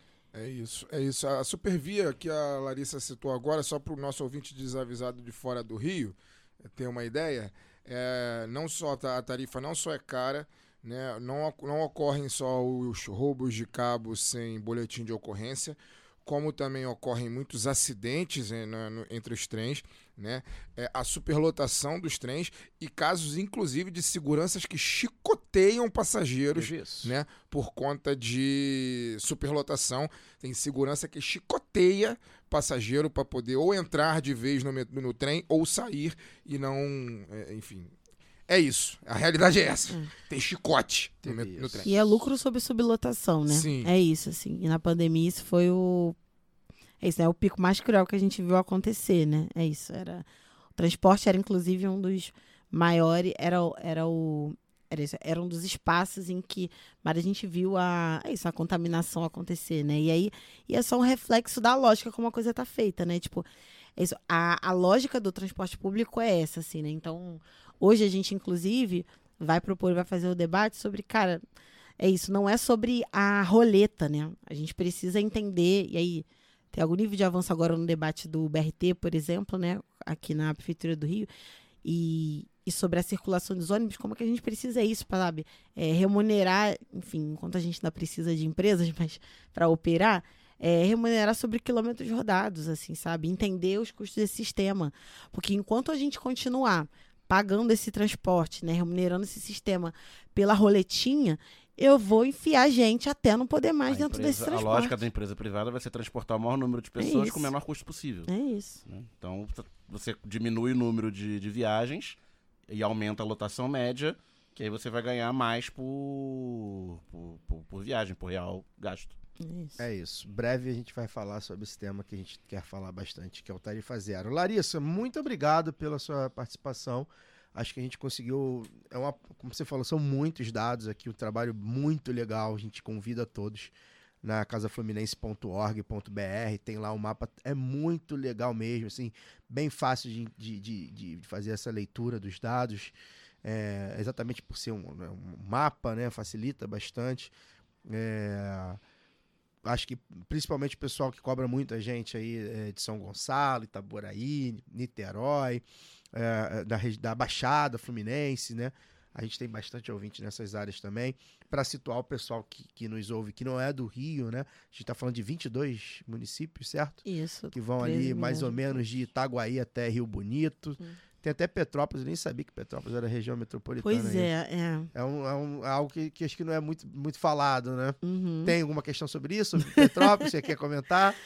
É isso, é isso. A Supervia que a Larissa citou agora, só para o nosso ouvinte desavisado de fora do Rio eh, ter uma ideia, é, não só a tarifa não só é cara, né, não, não ocorrem só os roubos de cabos sem boletim de ocorrência, como também ocorrem muitos acidentes na- no- entre os trens, né, é, a superlotação dos trens e casos, inclusive, de seguranças que chicoteiam passageiros isso. né? Por conta de superlotação. Tem segurança que chicoteia passageiro para poder ou entrar de vez no, no trem ou sair e não. é, enfim. É isso. A realidade é essa. Tem chicote no, no trem. E é lucro sobre sublotação, né? Sim. É isso, assim. E na pandemia isso foi o. É isso, né? O pico mais cruel que a gente viu acontecer, né? É isso. Era... O transporte era, inclusive, um dos maiores. Era, o- era o. Era, isso, era um dos espaços em que mas a gente viu a, é isso, a contaminação acontecer, né? E aí e é só um reflexo da lógica como a coisa tá feita, né? Tipo, é isso, a, a lógica do transporte público é essa, assim, né? Então, hoje a gente, inclusive, vai propor, vai fazer o debate sobre, cara, é isso, não é sobre a roleta, né? A gente precisa entender, e aí tem algum nível de avanço agora no debate do BRT, por exemplo, né? Aqui na Prefeitura do Rio, e, e sobre a circulação dos ônibus, como que a gente precisa isso, sabe? É, remunerar, enfim, enquanto a gente ainda precisa de empresas, mas para operar, é, remunerar sobre quilômetros rodados, assim, sabe? Entender os custos desse sistema. Porque enquanto a gente continuar pagando esse transporte, né, remunerando esse sistema pela roletinha, eu vou enfiar gente até não poder mais A dentro empresa- desse A transporte. lógica da empresa privada vai ser transportar o maior número de pessoas isso. com o menor custo possível. É isso. né? Então, você diminui o número de, de viagens e aumenta a lotação média, que aí você vai ganhar mais por, por, por- por viagem, por real gasto. Isso. É isso. Breve a gente vai falar sobre esse tema que a gente quer falar bastante, que é o Tarifa Zero. Larissa, muito obrigado pela sua participação. Acho que a gente conseguiu. É uma, como você falou, são muitos dados aqui, um trabalho muito legal. A gente convida todos na casafluminense.org.br. Tem lá o mapa, é muito legal mesmo, assim, bem fácil de, de, de, de fazer essa leitura dos dados. É, exatamente por ser um, né, um mapa, né? Facilita bastante. É, acho que principalmente o pessoal que cobra muito a gente aí é, de São Gonçalo, Itaboraí, Niterói, é, da, da Baixada Fluminense, né? A gente tem bastante ouvinte nessas áreas também. Para situar o pessoal que, que nos ouve, que não é do Rio, né? A gente está falando de 22 municípios, certo? Isso. Que vão 13 ali mais ou menos de Itaguaí até Rio Bonito. Hum. Tem até Petrópolis, eu nem sabia que Petrópolis era região metropolitana. Pois ainda. é, é. É, um, é um- é algo que, que acho que não é muito, muito falado, né? Uhum. Tem alguma questão sobre isso? Sobre Petrópolis? você quer comentar?